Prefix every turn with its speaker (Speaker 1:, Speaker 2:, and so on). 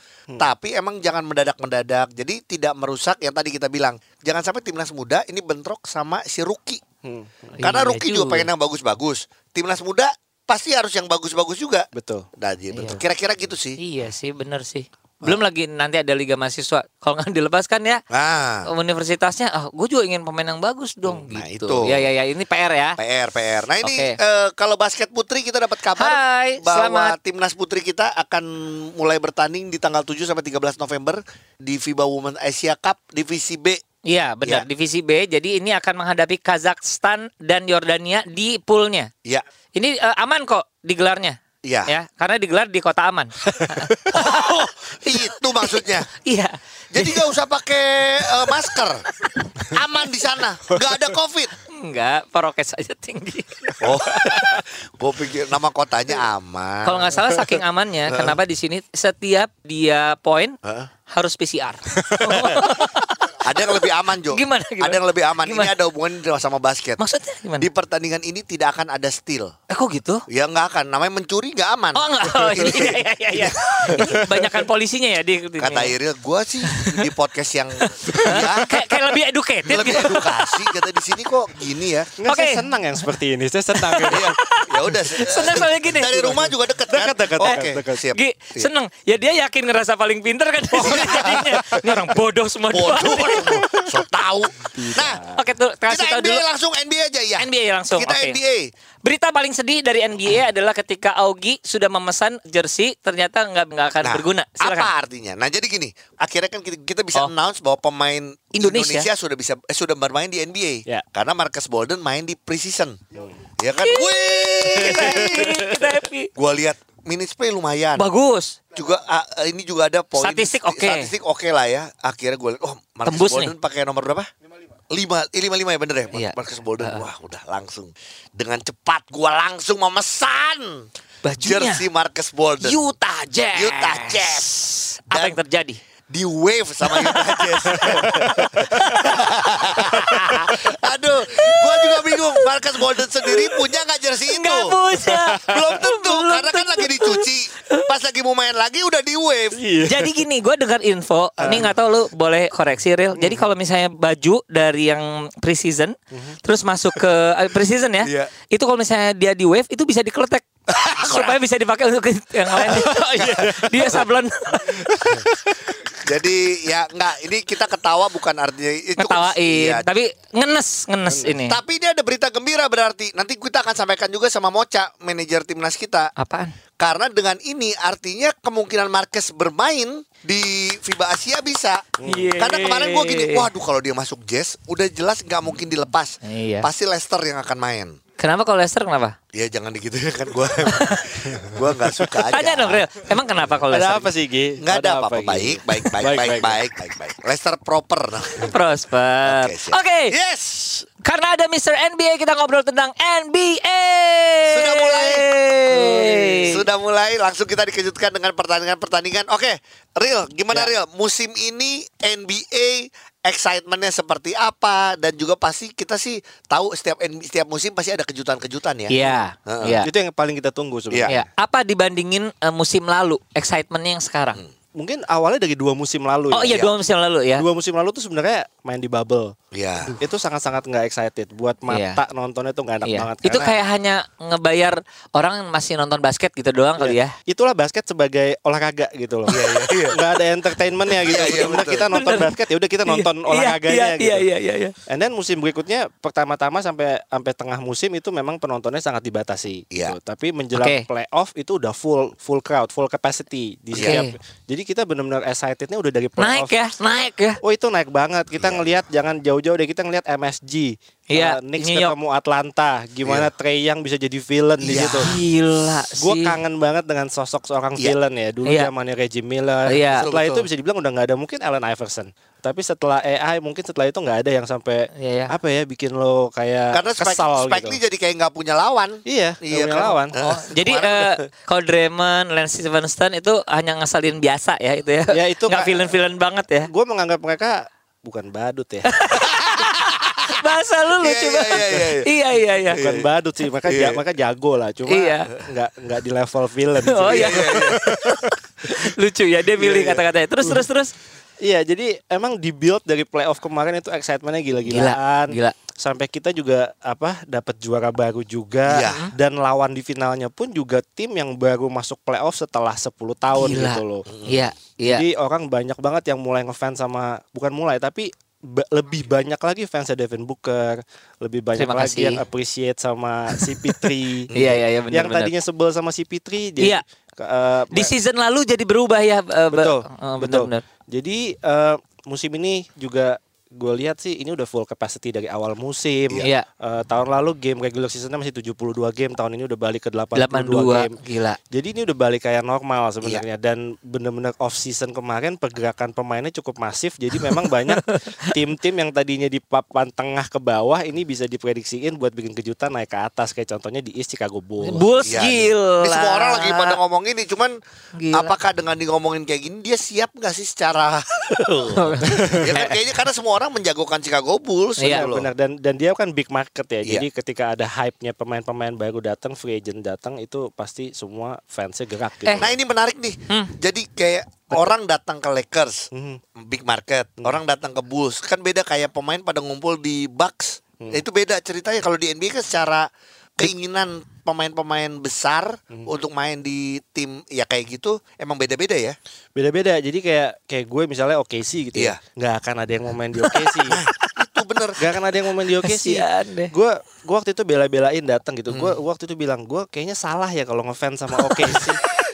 Speaker 1: tapi emang jangan mendadak-mendadak. Jadi tidak merusak yang tadi kita bilang. Jangan sampai timnas muda ini bentrok sama si rookie.
Speaker 2: Hmm,
Speaker 1: Karena
Speaker 3: Iya
Speaker 1: rookie juga
Speaker 3: juga.
Speaker 1: pengen yang bagus-bagus. Timnas muda pasti harus yang bagus-bagus juga.
Speaker 2: Betul.
Speaker 1: Nah, jadi betul.
Speaker 3: Iya.
Speaker 1: Kira-kira gitu sih.
Speaker 3: Iya sih bener sih. Belum lagi nanti ada liga mahasiswa. Kalau nggak dilepaskan ya
Speaker 1: Nah,
Speaker 3: universitasnya, ah gue juga ingin pemain yang bagus dong
Speaker 1: Nah,
Speaker 3: gitu.
Speaker 1: itu.
Speaker 3: Ya ya ya ini PR ya.
Speaker 1: PR PR. Nah ini
Speaker 3: Oke.
Speaker 1: eh, kalau basket putri kita dapat kabar
Speaker 3: Hai,
Speaker 1: bahwa
Speaker 3: selamat.
Speaker 1: timnas putri kita akan mulai bertanding di tanggal 7 sampai 13 November di FIBA Women Asia Cup divisi B.
Speaker 3: Iya benar
Speaker 1: Ya.
Speaker 3: divisi B. Jadi ini akan menghadapi Kazakhstan dan Yordania di poolnya.
Speaker 1: Ya,
Speaker 3: Ini eh, aman kok digelarnya.
Speaker 1: Iya.
Speaker 3: Ya, karena digelar di kota aman.
Speaker 1: itu maksudnya.
Speaker 3: iya.
Speaker 1: Jadi nggak usah pakai eh, masker. Aman di sana, nggak ada covid.
Speaker 3: Enggak, prokes aja tinggi.
Speaker 1: Oh, gue pikir nama kotanya aman.
Speaker 3: Kalau nggak salah saking
Speaker 1: Nah.
Speaker 3: amannya, kenapa di sini setiap dia poin
Speaker 1: Heeh.
Speaker 3: harus PCR.
Speaker 1: ada yang lebih aman Jo.
Speaker 3: Gimana, gimana?
Speaker 1: Ada yang lebih aman. Ini
Speaker 3: Gimana?
Speaker 1: ada hubungan sama basket.
Speaker 3: Maksudnya gimana?
Speaker 1: Di pertandingan ini tidak akan ada steal.
Speaker 3: Eh kok gitu?
Speaker 1: Ya nggak akan. Namanya mencuri nggak aman.
Speaker 3: Oh enggak, oh, ini, iya, iya, iya, iya. Ini banyakan polisinya ya di di-
Speaker 1: Kata Iril, gue sih di podcast yang ya,
Speaker 3: kayak, kayak lebih educated
Speaker 1: lebih
Speaker 3: gitu.
Speaker 1: edukasi. Kata di sini kok gini ya.
Speaker 2: Nggak, saya
Speaker 3: Oke.
Speaker 2: senang yang seperti ini. Saya senang.
Speaker 1: Ya, ya udah.
Speaker 3: Senang soalnya gini.
Speaker 1: Dari rumah juga deket kan?
Speaker 2: Deket, deket,
Speaker 1: Oke,
Speaker 2: deket, deket.
Speaker 1: siap. Iya.
Speaker 3: Gi, seneng. Ya dia yakin ngerasa paling pinter kan di sini jadinya. Ini orang bodoh semua.
Speaker 1: Oh, Bodoh,
Speaker 3: dua.
Speaker 1: so tau. Nah,
Speaker 3: Oke, tuh kasih
Speaker 1: kita
Speaker 3: tahu
Speaker 1: NBA
Speaker 3: dulu.
Speaker 1: langsung NBA aja ya.
Speaker 3: NBA langsung,
Speaker 1: Kita
Speaker 3: oke.
Speaker 1: NBA.
Speaker 3: Berita paling sedih dari NBA adalah ketika Augie sudah memesan jersey ternyata nggak nggak akan
Speaker 1: Nah,
Speaker 3: berguna.
Speaker 1: apa
Speaker 3: Silakan.
Speaker 1: artinya? Nah, jadi gini, akhirnya kan kita, kita bisa
Speaker 3: Oh.
Speaker 1: announce bahwa pemain
Speaker 3: Indonesia.
Speaker 1: Indonesia, sudah bisa eh, sudah bermain di NBA.
Speaker 2: Ya.
Speaker 1: Karena Marcus Bolden main di preseason. Ya kan? Wih.
Speaker 3: Kita happy.
Speaker 1: Gua lihat minutes play lumayan.
Speaker 3: Bagus.
Speaker 1: juga ah, ah, ini juga ada poin
Speaker 3: Statistik oke.
Speaker 1: statistik oke lah ya akhirnya gue lihat oh Marcus
Speaker 3: Tembus
Speaker 1: Bolden pakai nomor berapa lima eh, lima lima ya bener ya Mar-
Speaker 3: Iya.
Speaker 1: Marcus Bolden wah udah langsung dengan cepat gue langsung memesan
Speaker 3: Bajunya.
Speaker 1: jersey Marcus Bolden
Speaker 3: Utah Jazz.
Speaker 1: Utah Jazz.
Speaker 3: Apa
Speaker 1: Dan-
Speaker 3: yang terjadi?
Speaker 1: di wave sama Utah Jazz aduh gue juga bingung Marcus Bolden sendiri punya nggak jersey itu
Speaker 3: Nggak punya.
Speaker 1: belum tentu
Speaker 3: Belum
Speaker 1: karena kan lagi dicuci pas lagi mau main lagi udah di wave
Speaker 3: Jadi gini, gue dengar info,
Speaker 1: Ah.
Speaker 3: ini nggak tahu lu boleh koreksi real. Jadi
Speaker 1: Hmm.
Speaker 3: kalau misalnya baju dari yang preseason, terus masuk ke eh, preseason ya,
Speaker 1: Iya.
Speaker 3: itu kalau misalnya dia di wave itu bisa dikeletek supaya bisa dipakai untuk yang lain.
Speaker 1: Iya.
Speaker 3: dia sablon.
Speaker 1: Jadi ya enggak ini kita ketawa bukan artinya itu
Speaker 3: Ngetawain,
Speaker 1: Iya. tapi
Speaker 3: tapi ngenes, ngenes ini.
Speaker 1: ini ada berita gembira berarti. Nanti kita akan sampaikan juga sama Mocha, manajer timnas kita.
Speaker 3: Apaan?
Speaker 1: Karena dengan ini artinya kemungkinan Marquez bermain di FIBA Asia bisa.
Speaker 3: Iya.
Speaker 1: Karena kemarin gua gini, waduh kalau dia masuk Jazz udah jelas nggak mungkin dilepas.
Speaker 3: Iya.
Speaker 1: Pasti Leicester yang akan main.
Speaker 3: Kenapa kalau Leicester kenapa?
Speaker 1: Ya jangan digitu kan gua gua nggak suka aja.
Speaker 3: Tanya dong real, emang kenapa kalau
Speaker 2: Ada
Speaker 3: Leicester?
Speaker 2: apa sih Gi?
Speaker 1: Nggak ada apa-apa
Speaker 2: Gi?
Speaker 1: baik, baik, baik, baik, baik, baik, baik, Leicester proper.
Speaker 3: Prosper.
Speaker 1: Oke, siap. Iya.
Speaker 3: Oke,
Speaker 1: Yes.
Speaker 3: Karena ada Mr. NBA kita ngobrol tentang NBA.
Speaker 1: Sudah mulai. Sudah mulai langsung kita dikejutkan dengan pertandingan-pertandingan. Oke, Real, gimana Real? Musim ini NBA excitementnya seperti apa dan juga pasti kita sih tahu setiap NBA setiap musim pasti ada kejutan-kejutan ya.
Speaker 3: Iya.
Speaker 1: Heeh.
Speaker 3: Iya.
Speaker 2: Itu yang paling kita tunggu sebenarnya.
Speaker 3: Iya. Apa dibandingin eh, musim lalu excitementnya yang sekarang?
Speaker 2: mungkin awalnya dari Hmm. dua musim lalu.
Speaker 3: Oh iya
Speaker 2: ya.
Speaker 3: dua musim lalu ya.
Speaker 2: Dua musim lalu tuh sebenarnya main di bubble.
Speaker 1: Iya.
Speaker 2: Itu sangat-sangat nggak excited buat mata nontonnya tuh nggak enak
Speaker 3: Iya.
Speaker 2: banget.
Speaker 3: Itu
Speaker 2: karena-
Speaker 3: kayak hanya ngebayar orang masih nonton basket gitu doang kali ya.
Speaker 2: Iya. Itulah basket sebagai olahraga gitu loh. Iya
Speaker 1: iya.
Speaker 2: Nggak ada entertainmentnya gitu.
Speaker 1: Iya, iya,
Speaker 2: Bener-bener
Speaker 1: betul.
Speaker 2: kita nonton
Speaker 3: Bener.
Speaker 2: basket ya udah kita nonton
Speaker 3: Iya,
Speaker 2: olahraganya
Speaker 3: iya,
Speaker 2: gitu.
Speaker 3: Iya iya iya iya.
Speaker 2: And then musim berikutnya pertama-tama sampai sampai tengah musim itu memang penontonnya sangat dibatasi. gitu.
Speaker 1: Iya.
Speaker 2: Tapi menjelang
Speaker 3: Oke.
Speaker 2: playoff itu udah full full crowd, full capacity di
Speaker 3: Oke.
Speaker 2: setiap. Jadi kita benar-benar excitednya udah dari
Speaker 3: Naik
Speaker 2: playoff.
Speaker 3: ya, naik ya.
Speaker 2: Oh itu naik banget. Kita ngelihat jangan jauh-jauh deh kita ngelihat MSG.
Speaker 3: Iya,
Speaker 2: Eh, Knicks
Speaker 3: New York. Iya.
Speaker 2: ketemu Atlanta. Gimana Trey Young bisa jadi villain di
Speaker 1: Iya.
Speaker 2: situ.
Speaker 3: Gila sih.
Speaker 2: Gue kangen banget dengan sosok seorang
Speaker 1: Iya.
Speaker 2: villain ya. Dulu
Speaker 3: Iya.
Speaker 2: zamannya Reggie Miller.
Speaker 3: Iya.
Speaker 2: Setelah
Speaker 1: Betul,
Speaker 2: itu bisa dibilang udah nggak ada mungkin Allen Iverson. Tapi setelah AI mungkin setelah itu nggak ada yang sampai
Speaker 3: Iya, iya.
Speaker 2: apa ya bikin lo kayak
Speaker 1: Karena Spike,
Speaker 2: kesal
Speaker 1: Spike
Speaker 2: gitu.
Speaker 1: Lee jadi kayak nggak punya lawan.
Speaker 2: Iya, iya
Speaker 1: kan?
Speaker 2: lawan.
Speaker 1: Eh,
Speaker 3: Jadi eh, kalau Draymond, Lance Stevenson itu hanya ngeselin biasa ya itu ya.
Speaker 2: Ya, itu
Speaker 3: nggak
Speaker 2: nggak-
Speaker 3: villain-villain banget ya.
Speaker 2: Gue menganggap mereka bukan badut ya.
Speaker 3: Bahasa lu
Speaker 1: Iya,
Speaker 3: lucu
Speaker 1: iya,
Speaker 3: banget.
Speaker 1: iya, iya, iya.
Speaker 3: Iya iya iya.
Speaker 2: bukan badut sih, mereka ja- mereka jago lah, cuma
Speaker 3: Iya.
Speaker 2: nggak nggak di level villain. sih.
Speaker 3: Oh iya. lucu ya dia
Speaker 1: Iya,
Speaker 3: pilih kata-katanya. Terus terus terus.
Speaker 2: Iya, jadi emang di build dari playoff kemarin itu excitementnya gila-gilaan.
Speaker 3: Gila, gila.
Speaker 2: Sampai kita juga apa dapat juara baru juga
Speaker 1: Iya.
Speaker 2: dan lawan di finalnya pun juga tim yang baru masuk playoff setelah 10 tahun
Speaker 3: Gila.
Speaker 2: gitu loh.
Speaker 3: Iya iya.
Speaker 2: Jadi orang banyak banget yang mulai ngefans sama bukan mulai tapi ba- lebih banyak lagi fansnya Devin Booker, lebih banyak
Speaker 3: Terima
Speaker 2: lagi
Speaker 3: kasih.
Speaker 2: yang appreciate sama CP3.
Speaker 3: Iya iya iya benar
Speaker 2: yang
Speaker 3: benar.
Speaker 2: tadinya sebel sama CP3 jadi
Speaker 3: Iya.
Speaker 2: ke- eh,
Speaker 3: Di season lalu jadi berubah ya. eh, be-
Speaker 2: betul
Speaker 3: eh,
Speaker 2: betul
Speaker 3: benar-benar.
Speaker 2: jadi eh, musim ini juga gue lihat sih ini udah full capacity dari awal musim
Speaker 3: Iya.
Speaker 2: Eh, tahun lalu game regular seasonnya masih 72 game tahun ini udah balik ke 82,
Speaker 3: 82
Speaker 2: game
Speaker 3: gila.
Speaker 2: jadi ini udah balik kayak normal sebenarnya dan bener-bener off season kemarin pergerakan pemainnya cukup masif jadi memang banyak tim-tim yang tadinya di papan tengah ke bawah ini bisa diprediksiin buat bikin kejutan naik ke atas kayak contohnya di East Chicago Bulls.
Speaker 3: Bulls
Speaker 1: Iya,
Speaker 3: gila.
Speaker 1: Ini semua orang lagi pada ngomong ini, cuman
Speaker 3: Gila.
Speaker 1: apakah dengan di ngomongin kayak gini dia siap nggak sih secara? ya kan, kayaknya karena semua orang menjagokan Chicago Bulls
Speaker 3: Iya,
Speaker 1: gitu loh.
Speaker 2: benar dan dan dia kan big market ya.
Speaker 1: Iya.
Speaker 2: Jadi ketika ada hype-nya pemain-pemain baru datang, free agent datang itu pasti semua fansnya gerak gitu.
Speaker 3: Eh,
Speaker 1: Nah ini menarik nih. Jadi kayak orang datang ke Lakers,
Speaker 2: Hmm.
Speaker 1: big market. Orang datang ke Bulls, kan beda kayak pemain pada ngumpul di Bucks.
Speaker 2: Hmm.
Speaker 1: Itu beda ceritanya kalau di NBA kan secara keinginan pemain-pemain besar
Speaker 2: Hmm.
Speaker 1: untuk main di tim ya kayak gitu emang beda-beda ya.
Speaker 2: Beda-beda. Jadi kayak kayak gue misalnya OKC gitu ya.
Speaker 1: Iya.
Speaker 2: nggak akan ada yang mau main di OKC.
Speaker 1: Itu bener.
Speaker 2: Gak akan ada yang mau main di OKC.
Speaker 3: Kasian deh.
Speaker 2: Gue gue waktu itu bela-belain datang gitu. Gue
Speaker 1: Hmm.
Speaker 2: waktu itu bilang gue kayaknya salah ya kalau ngefans sama OKC.